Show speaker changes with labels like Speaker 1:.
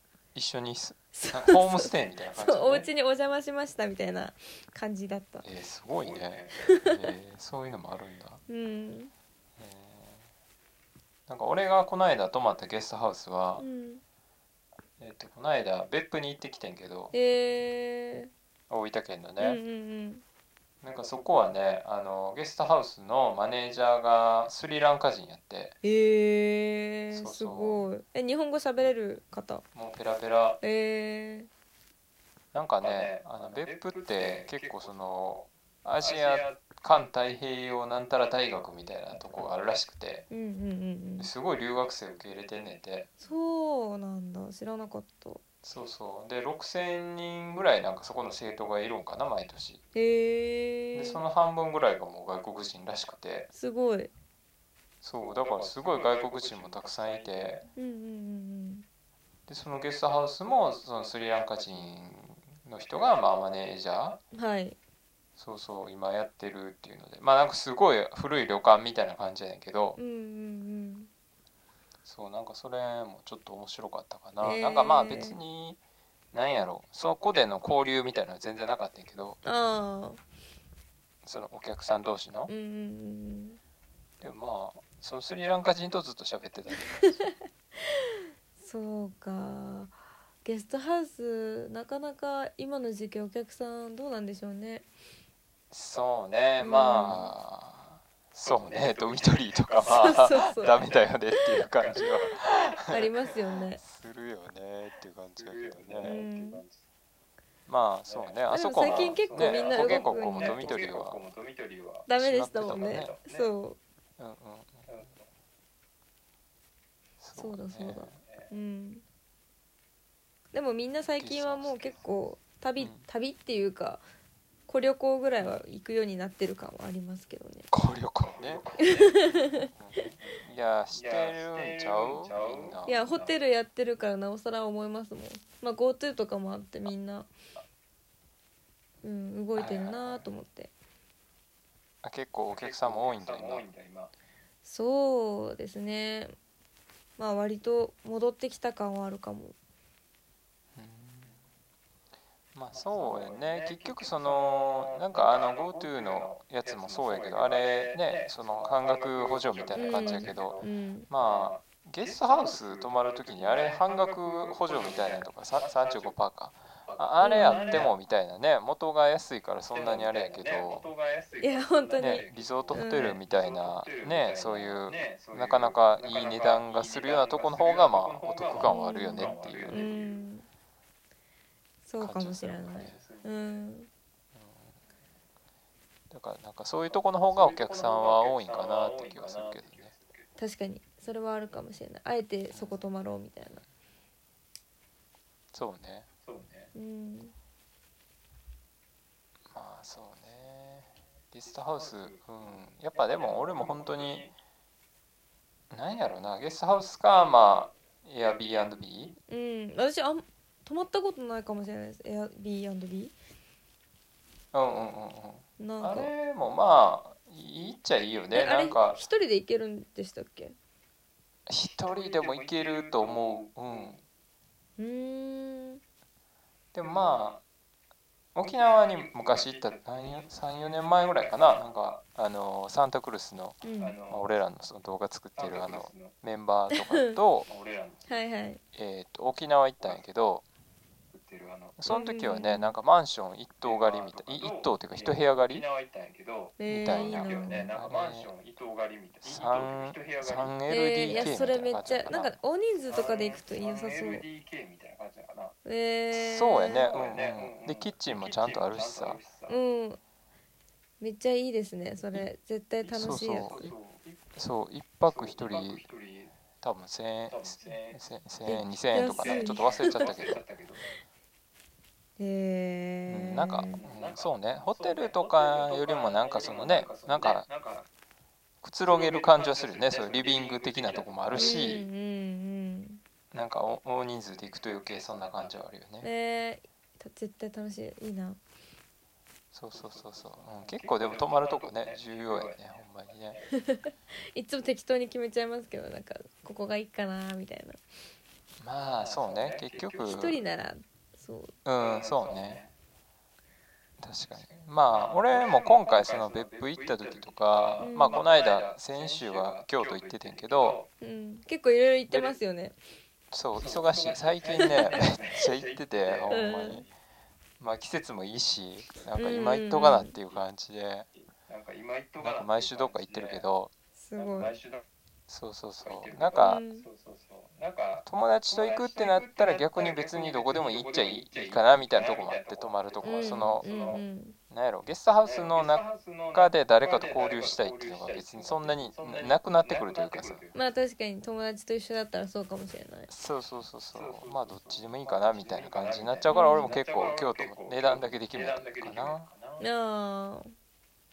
Speaker 1: 一緒にす
Speaker 2: そう
Speaker 1: なホームステイみたいな感じ、ね、
Speaker 2: そうお家にお邪魔しましたみたいな感じだった
Speaker 1: えー、すごい
Speaker 3: 多い
Speaker 1: ね
Speaker 3: ね、
Speaker 1: えー、そういうのもあるんだ、
Speaker 2: うん
Speaker 1: えー、なんか俺がこの間泊まったゲストハウスは、
Speaker 2: うん
Speaker 1: えー、とこの間別府に行ってきてんけど
Speaker 2: え
Speaker 1: 大分県の
Speaker 2: ー、う
Speaker 1: ね、
Speaker 2: んうん
Speaker 1: なんかそこはねあのゲストハウスのマネージャーがスリランカ人やって
Speaker 2: うんえー、
Speaker 1: そうそう
Speaker 2: すごいえ日本語喋れる方
Speaker 1: もうペラペラ
Speaker 2: え
Speaker 1: なんか
Speaker 3: なんか
Speaker 1: ね
Speaker 3: ね
Speaker 1: あの
Speaker 3: あの
Speaker 1: 別府っ
Speaker 3: 別府って
Speaker 1: て結構そのア
Speaker 3: ア
Speaker 1: ジ
Speaker 3: ジ
Speaker 1: ア
Speaker 3: ア
Speaker 1: 環太平洋なんたら大学みたいなとこがあるらしくて
Speaker 2: ー、うんうんうんうん
Speaker 1: すごい留学生受け入れてんねんて
Speaker 2: そうなんだ知らなかった
Speaker 1: そうそうで6,000人ぐらいなんかそこの生徒がいるんかな毎年
Speaker 2: え
Speaker 1: でそ
Speaker 2: ー、
Speaker 1: の半分ぐらいがもう外国人らしくて
Speaker 2: すごい
Speaker 1: そうだからすごい外国人もたくさんいて
Speaker 2: うんうんうん
Speaker 1: でそのゲストハウスもそのスリランカ人の人がまあマネージャー
Speaker 2: うんはい
Speaker 1: そうそう今やってるっていうのでまあなんかすごい古い旅館みたいな感じやねんけど
Speaker 2: うんうん
Speaker 1: そうなんかそれもちょっと面白かったかな、
Speaker 2: えー
Speaker 1: なんかまあ別になんやろそこでの交流みたいなのは全然なかったんやけど
Speaker 2: うんああ
Speaker 1: そのお客さん同士の
Speaker 2: うんうんうん
Speaker 1: でもまあそのスリランカ人とずっと喋ってたけど
Speaker 2: そうかゲストハウスなかなか今の時期お客さんどうなんでしょうね
Speaker 1: そうね
Speaker 2: うん
Speaker 1: まあそう ねドミトリーとか
Speaker 2: そう
Speaker 1: ま
Speaker 2: そうそ
Speaker 1: あ
Speaker 2: う
Speaker 1: ダメだよねっていう感じは
Speaker 2: ありますよね
Speaker 1: するよねっていう感じだけど
Speaker 2: う
Speaker 1: ね
Speaker 2: ん
Speaker 1: まあそうねあそこ
Speaker 2: 最近結構みんな動くようになって
Speaker 1: 保健国もドミトリーは、
Speaker 2: ダメでしたもんね
Speaker 1: しまって
Speaker 3: たもんね
Speaker 2: そう
Speaker 1: うんうん、
Speaker 2: そうだそうだうんでもみんな最近はもう結構旅、
Speaker 1: うん
Speaker 2: 旅っていうか小旅行ぐらいは行くようになってる感はありますけどね
Speaker 1: 効力 ねいやしてるんちゃうみんない
Speaker 2: やホテルやってるからなおさら思いますもんまあ GoTo とかもあってみんなうん動いてるなと思って
Speaker 1: あ結構お客さんも多いんだ今
Speaker 2: そうですねまあ割と戻ってきた感はあるかも
Speaker 1: まあそうやね結局そのなんかあの GoTo のやつもそうやけどあれねその半額補助みたいな感じやけど、
Speaker 2: うん
Speaker 1: まあゲストハウス泊まるときにあれ半額補助みたいなのとかさ35%かああれやってもみたいなね元が安いからそんなにあれやけど、
Speaker 2: いや本当に
Speaker 1: ね、リゾートホテルみたいな
Speaker 3: うん
Speaker 1: ねそういう
Speaker 3: ねそういう
Speaker 1: なかなかいい値段がするようなとこの方がまあお得感はあるよねっていうう。
Speaker 2: んそうかもしれない
Speaker 1: 感じが
Speaker 2: うん
Speaker 1: だからなんかそういうとこの方がお客さんは多いんかなって気がするけどね。
Speaker 2: 確かにそれはあるかもしれないあえてそこ泊まろうみたいな
Speaker 1: そうね。
Speaker 3: そうね
Speaker 2: うん
Speaker 1: まあそうね。ゲストハウス、うん、やっぱでも俺も本当になんやろなゲストハウスかまあ Airbnb
Speaker 2: うん私あん泊まったことないかもしれないです Airbnb
Speaker 1: うんうんうん
Speaker 2: な
Speaker 1: うんん
Speaker 2: か
Speaker 1: あれもまあいいっちゃいいよ
Speaker 2: え
Speaker 1: ね
Speaker 2: あ
Speaker 1: な
Speaker 2: れ
Speaker 1: んか
Speaker 2: 一人で行けるんでしたっけ
Speaker 1: 一人でも行けると思ううん
Speaker 2: うーん
Speaker 1: でもまあ沖縄に昔行った34年前ぐらいかななんかあのサンタクルスの、
Speaker 2: うん
Speaker 3: あ
Speaker 2: は
Speaker 3: の
Speaker 1: まあ、俺らのその動画作ってるあ
Speaker 3: の
Speaker 1: のメンバーとか と
Speaker 3: 俺らの
Speaker 2: いはい
Speaker 1: えーと沖縄行ったんやけど
Speaker 3: 作ってるあの
Speaker 1: その時は
Speaker 2: うんうん
Speaker 1: ね
Speaker 2: うん
Speaker 1: なんかマンション一棟借りみたいい一棟っていうか一部屋借り
Speaker 3: 沖縄行ったんやけど
Speaker 2: え
Speaker 1: み
Speaker 2: ー
Speaker 1: たいな
Speaker 3: 行くよね
Speaker 2: いいな
Speaker 3: なんかマンション伊藤狩りみたいな
Speaker 1: 三
Speaker 3: 一棟一部屋狩り
Speaker 2: え
Speaker 1: 3LDK
Speaker 2: ー、い
Speaker 1: み
Speaker 2: や
Speaker 1: たい
Speaker 2: それめっ
Speaker 1: な感
Speaker 2: ち
Speaker 1: じ
Speaker 2: ゃ
Speaker 1: か
Speaker 2: なん
Speaker 1: な
Speaker 2: か大人数とかで行くと良さそう
Speaker 3: LDK みたいな感じかな
Speaker 2: えー、
Speaker 1: そうやねうん
Speaker 3: ね
Speaker 1: うんでキッチンもちゃんとあるしさ
Speaker 2: うんめっちゃいいですねそれ絶対楽しいやつ
Speaker 1: そうそう一泊一人多分1000円
Speaker 3: 多分1000円
Speaker 1: 1000 1000円2000円とかな
Speaker 2: 安い
Speaker 1: ちょっと忘れちゃったけど
Speaker 2: へ
Speaker 1: う
Speaker 2: え
Speaker 1: んなんか、うんそうねホテルとかよりもなんかそのねなんかくつろげる感じはするよねそういうリビング的なとこもある
Speaker 2: う
Speaker 1: し
Speaker 2: んうん
Speaker 1: なんかお大人数で行くと余計そんな感じはあるよ
Speaker 2: うん
Speaker 1: ね
Speaker 2: えー、た絶対楽しいいいな
Speaker 1: そうそうそうそう、うん、結構でも泊まるとこね重要やねほんまにね
Speaker 2: いつも適当に決めちゃいますけどなんかここがいいかなみたいな
Speaker 1: まあそうね結局
Speaker 2: 一人ならそう
Speaker 1: うんそうね確かにまあ俺も今回その別府行った時とか
Speaker 2: うん
Speaker 1: まあこの間先週は京都行っててんけど
Speaker 2: うん、結構いろいろ言ってますよね。
Speaker 1: そう忙しい最近ね めっちゃ行っててほんま
Speaker 2: う
Speaker 1: に
Speaker 2: ん
Speaker 1: まあ季節もいいしなんか
Speaker 2: うん
Speaker 1: 今行っとかなっていう感じで
Speaker 3: なんか今行っと
Speaker 1: なんか毎週どっか行ってるけど
Speaker 2: すごい。
Speaker 3: 毎週どっか
Speaker 1: そうそう
Speaker 3: 行っ
Speaker 1: そ
Speaker 3: てる
Speaker 1: うなんか
Speaker 2: うん
Speaker 3: そうそうそうなんか
Speaker 1: 友達と行くってなったら逆に別にどこでも行っちゃいいかなみたいなとこもあって泊まるとこ
Speaker 2: う
Speaker 1: は
Speaker 2: ん
Speaker 1: その
Speaker 2: うんうん
Speaker 1: なんやろゲストハウスの中
Speaker 3: 中
Speaker 1: 他で誰かと交流したいっていうのが別にそんなにななくなってくるというかさ
Speaker 2: まあ確かに友達と一緒だったらそうかもしれない。
Speaker 1: そうそうそうそうまあどっちでもいいかなみたいな感じになっちゃうから俺も結構京都も値段だけで決めたかな
Speaker 2: ああ。